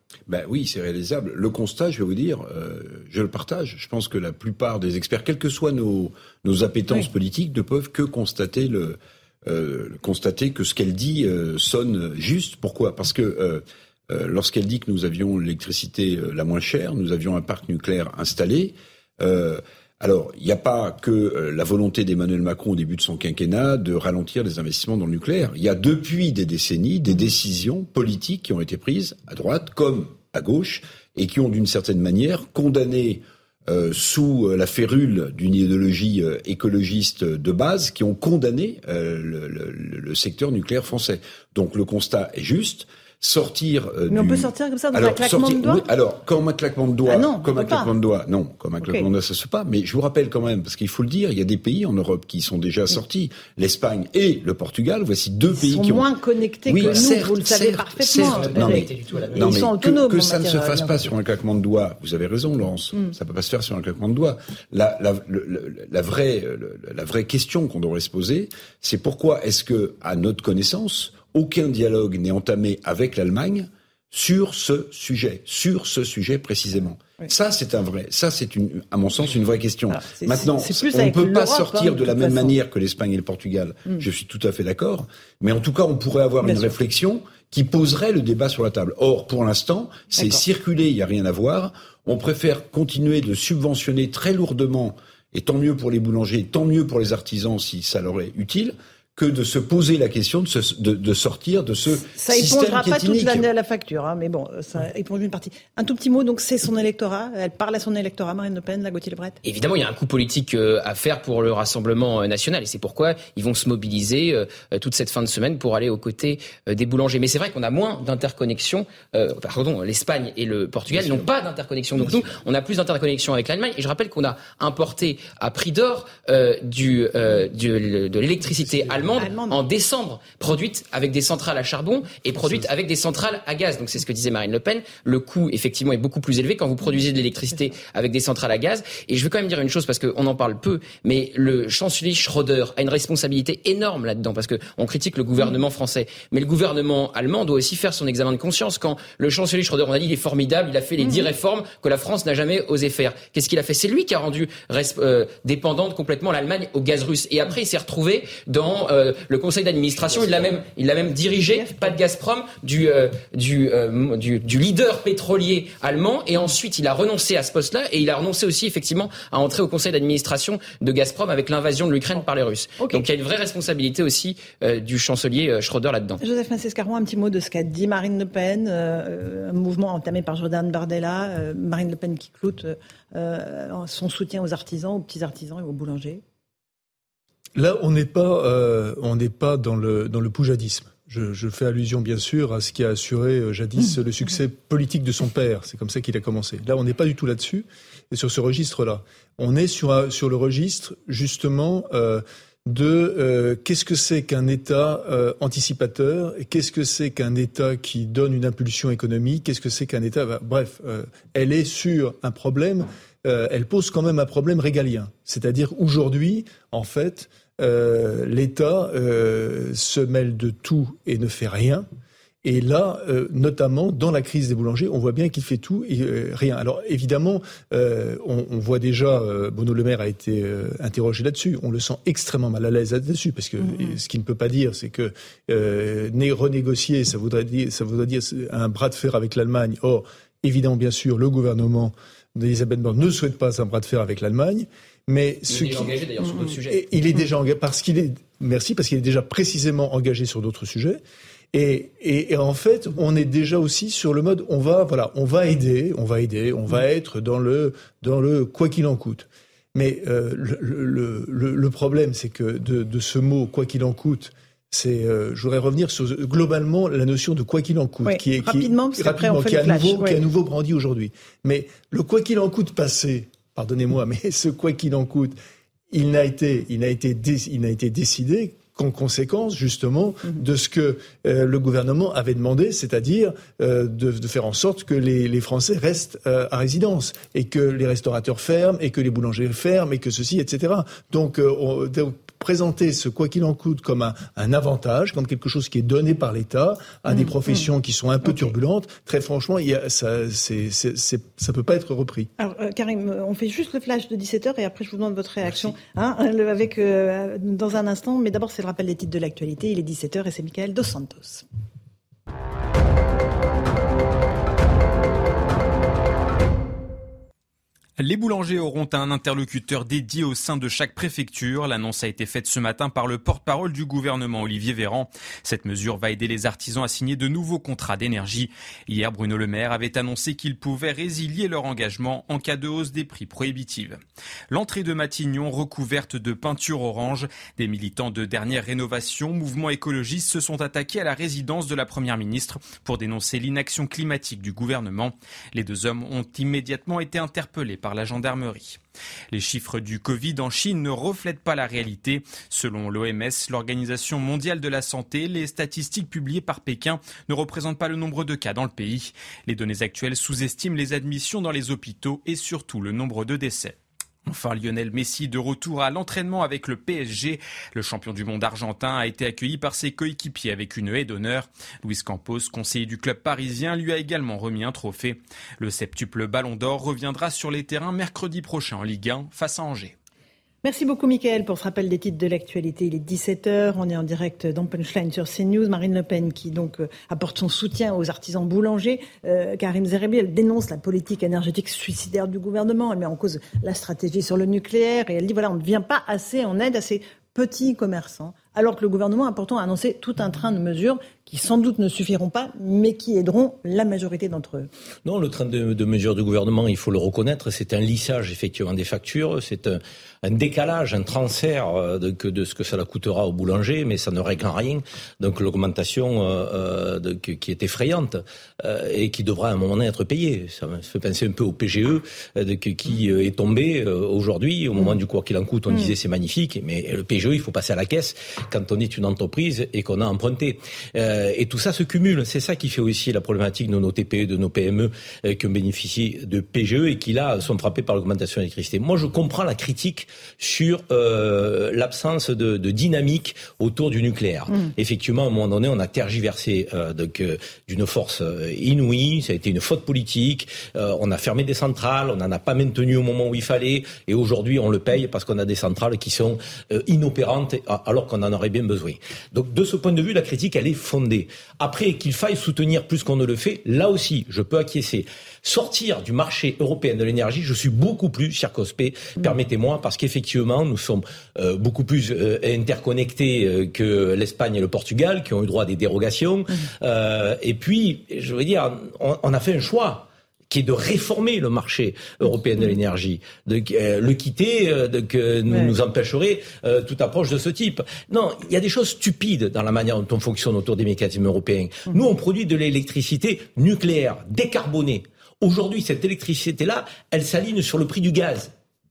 Ben oui, c'est réalisable. Le constat, je vais vous dire, euh, je le partage. Je pense que la plupart des experts, quelles que soient nos, nos appétences politiques, ne peuvent que constater le, euh, constater que ce qu'elle dit euh, sonne juste. Pourquoi? Parce que euh, euh, lorsqu'elle dit que nous avions l'électricité la moins chère, nous avions un parc nucléaire installé. Alors, il n'y a pas que la volonté d'Emmanuel Macron au début de son quinquennat de ralentir les investissements dans le nucléaire. Il y a depuis des décennies des décisions politiques qui ont été prises à droite comme à gauche et qui ont d'une certaine manière condamné euh, sous euh, la férule d'une idéologie euh, écologiste de base, qui ont condamné le, secteur nucléaire français. Donc le constat est juste sortir. Euh, Mais on peut sortir comme ça dans un claquement de doigts. alors, comme un claquement de doigts, ah non, comme un claquement de doigts, non, comme un claquement de doigts, ça se fait pas. Mais je vous rappelle quand même, parce qu'il faut le dire, il y a des pays en Europe qui sont déjà sortis, l'Espagne et le Portugal. Voici deux pays sont qui sont moins connectés que nous. vous le savez parfaitement. non, mais, non, mais que, ça ne se fasse pas sur un claquement de doigts. Vous avez raison, Laurence. Hmm. Ça peut pas se faire sur un claquement de doigts. La, la, la vraie, la vraie question qu'on devrait se poser, c'est pourquoi est-ce que, à notre connaissance, aucun dialogue n'est entamé avec l'Allemagne sur ce sujet, sur ce sujet précisément. Ça, c'est un vrai, ça, c'est une, à mon sens, une vraie question. Maintenant, on ne peut pas sortir hein, de, la même manière que l'Espagne et le Portugal. Hmm. Je suis tout à fait d'accord. Mais en tout cas, on pourrait avoir une réflexion qui poserait le débat sur la table. Or, pour l'instant, c'est circulé, il n'y a rien à voir. On préfère continuer de subventionner très lourdement, et tant mieux pour les boulangers, tant mieux pour les artisans si ça leur est utile, que de se poser la question de, de, de sortir de ce ça système Ça pas toute l'année à la facture, hein, mais bon, ça éponge une partie. Un tout petit mot, donc c'est son électorat. Elle parle à son électorat, Marine Le Pen, la Gauthier Lebret. Évidemment, il y a un coup politique euh, à faire pour le Rassemblement euh, national, et c'est pourquoi ils vont se mobiliser euh, toute cette fin de semaine pour aller aux côtés des boulangers. Mais c'est vrai qu'on a moins d'interconnexion. pardon, l'Espagne et le Portugal n'ont pas d'interconnexion. Donc nous, on a plus d'interconnexion avec l'Allemagne. Et je rappelle qu'on a importé à prix d'or du, du, de l'électricité allemande en décembre, produite avec des centrales à charbon et produite avec des centrales à gaz. Donc c'est ce que disait Marine Le Pen. Le coût, effectivement, est beaucoup plus élevé quand vous produisez de l'électricité avec des centrales à gaz. Et je veux quand même dire une chose parce qu'on en parle peu, mais le chancelier Schröder a une responsabilité énorme là-dedans parce qu'on critique le gouvernement français. Mais le gouvernement allemand doit aussi faire son examen de conscience. Quand le chancelier Schröder, on a dit, il est formidable, il a fait les dix mhm. réformes que la France n'a jamais osé faire. Qu'est-ce qu'il a fait? C'est lui qui a rendu euh, dépendante complètement l'Allemagne au gaz russe. Et après, il s'est retrouvé dans euh, le conseil d'administration. Il l'a même, il l'a même dirigé, pas de Gazprom, du, euh, euh, du, du, leader pétrolier allemand. Et ensuite, il a renoncé à ce poste-là et il a renoncé aussi effectivement à entrer au conseil d'administration de Gazprom avec l'invasion de l'Ukraine par les Russes. Donc il y a une vraie responsabilité aussi du chancelier Schröder là-dedans. Joseph Massescaron, un petit mot de ce qu'a dit Marine Le Pen, un mouvement entamé par Jordan Bardella, Marine Le Pen qui cloute son soutien aux artisans, aux petits artisans et aux boulangers. Là, on n'est pas, euh, on n'est pas dans le dans le poujadisme. Je, je, fais allusion bien sûr à ce qui a assuré euh, jadis mmh. le succès politique de son père. C'est comme ça qu'il a commencé. Là, on n'est pas du tout là-dessus. Et sur ce registre-là, on est sur sur le registre justement euh, de qu'est-ce que c'est qu'un État anticipateur et qu'est-ce que c'est qu'un État qui donne une impulsion économique, qu'est-ce que c'est qu'un État. Bah, bref, elle est sur un problème. elle pose quand même un problème régalien, c'est-à-dire aujourd'hui, en fait, euh, l'État euh, se mêle de tout et ne fait rien. Et là, euh, notamment dans la crise des boulangers, on voit bien qu'il fait tout et rien. Alors évidemment, on, voit déjà, Bruno Le Maire a été interrogé là-dessus. On le sent extrêmement mal à l'aise là-dessus, parce que mm-hmm. ce qu'il ne peut pas dire, c'est que renégocier, ça voudrait dire, ça voudrait dire un bras de fer avec l'Allemagne. Or, évidemment, bien sûr, le gouvernement d'Elisabeth Borne ne souhaite pas un bras de fer avec l'Allemagne. Mais il est engagé d'ailleurs sur d'autres sujets. Il est déjà engagé parce qu'il est merci parce qu'il est déjà précisément engagé sur d'autres sujets. Et, et, en fait, on est déjà aussi sur le mode on va voilà, on va aider, on va aider, on va être dans le dans le quoi qu'il en coûte. Mais euh, le, le, le, le, problème, c'est que de, de, ce mot quoi qu'il en coûte, c'est, euh, je voudrais revenir sur globalement la notion de quoi qu'il en coûte, qui est rapidement, qui, rapidement, qui, nouveau, qui est à nouveau brandi aujourd'hui. Mais le quoi qu'il en coûte passé, pardonnez-moi, mais ce quoi qu'il en coûte, il n'a été, il n'a été, il n'a été décidé qu'en conséquence justement mhm. de ce que euh, le gouvernement avait demandé, c'est-à-dire euh, de, de, faire en sorte que les, les Français restent euh, à résidence et que les restaurateurs ferment et que les boulangers ferment et que ceci, etc. Donc, on, présenter ce quoi qu'il en coûte comme un, un, avantage, comme quelque chose qui est donné par l'État à des mmh, professions mmh. qui sont un peu turbulentes, très franchement, il y a, ça ne peut pas être repris. Alors, euh, Karim, euh, on fait juste le flash de 17h et après je vous demande votre réaction hein, avec, euh, dans un instant. Mais d'abord, c'est le rappel des titres de l'actualité. Il est 17h et c'est Michael Dos Santos. Les boulangers auront un interlocuteur dédié au sein de chaque préfecture. L'annonce a été faite ce matin par le porte-parole du gouvernement Olivier Véran. Cette mesure va aider les artisans à signer de nouveaux contrats d'énergie. Hier, Bruno Le Maire avait annoncé qu'ils pouvaient résilier leur engagement en cas de hausse des prix prohibitive. L'entrée de Matignon recouverte de peinture orange. Des militants de dernière rénovation, mouvement écologiste, se sont attaqués à la résidence de la première ministre pour dénoncer l'inaction climatique du gouvernement. Les deux hommes ont immédiatement été interpellés par la gendarmerie. Les chiffres du Covid en Chine ne reflètent pas la réalité. Selon l'OMS, l'Organisation mondiale de la santé, les statistiques publiées par Pékin ne représentent pas le nombre de cas dans le pays. Les données actuelles sous-estiment les admissions dans les hôpitaux et surtout le nombre de décès. Enfin, Lionel Messi de retour à l'entraînement avec le PSG. Le champion du monde argentin a été accueilli par ses coéquipiers avec une haie d'honneur. Luis Campos, conseiller du club parisien, lui a également remis un trophée. Le septuple Ballon d'Or reviendra sur les terrains mercredi prochain en Ligue 1 face à Angers. Merci beaucoup, Mickaël, pour ce rappel des titres de l'actualité. Il est 17h. On est en direct dans sur CNews. Marine Le Pen, qui donc euh, apporte son soutien aux artisans boulangers. Euh, Karim Zerebi, elle dénonce la politique énergétique suicidaire du gouvernement. Elle met en cause la stratégie sur le nucléaire. Et elle dit voilà, on ne vient pas assez en aide à ces petits commerçants. Alors que le gouvernement a pourtant annoncé tout un train de mesures qui sans doute ne suffiront pas, mais qui aideront la majorité d'entre eux. Non, le train de, de mesures du gouvernement, il faut le reconnaître, c'est un lissage effectivement des factures, c'est un, un, décalage, un transfert euh, de, de, ce que cela coûtera au boulanger, mais ça ne règle rien. Donc l'augmentation euh, euh qui est effrayante euh, et qui devra à un moment donné être payée. Ça me fait penser un peu au PGE euh, de, qui est tombé aujourd'hui, au moment du quoi qu'il en coûte, on mm. disait c'est magnifique, mais le PGE, il faut passer à la caisse quand on est une entreprise et qu'on a emprunté. Euh, et tout ça se cumule. C'est ça qui fait aussi la problématique de nos TPE, de nos PME euh, qui ont bénéficié de PGE et qui là sont frappés par l'augmentation de l'électricité. Moi, je comprends la critique sur euh, l'absence de, de, dynamique autour du nucléaire. Mm. Effectivement, à un moment donné, on a tergiversé euh, d'une force inouïe. Ça a été une faute politique. on a fermé des centrales. On n'en a pas maintenu au moment où il fallait. Et aujourd'hui, on le paye parce qu'on a des centrales qui sont inopérantes alors qu'on en aurait bien besoin. Donc, de ce point de vue, la critique, elle est fondée. Après, qu'il faille soutenir plus qu'on ne le fait, là aussi, je peux acquiescer. Sortir du marché européen de l'énergie, je suis beaucoup plus circonspect, mm. permettez-moi, parce qu'effectivement, nous sommes euh, beaucoup plus euh, interconnectés euh, que l'Espagne et le Portugal, qui ont eu droit à des dérogations. Mm. et puis, je veux dire, on a fait un choix qui est de réformer le marché européen de l'énergie, de euh, le quitter, euh, de, que nous, nous empêcherait euh, toute approche de ce type. Non, il y a des choses stupides dans la manière dont on fonctionne autour des mécanismes européens. Mmh. Nous, on produit de l'électricité nucléaire, décarbonée. Aujourd'hui, cette électricité-là, elle s'aligne sur le prix du gaz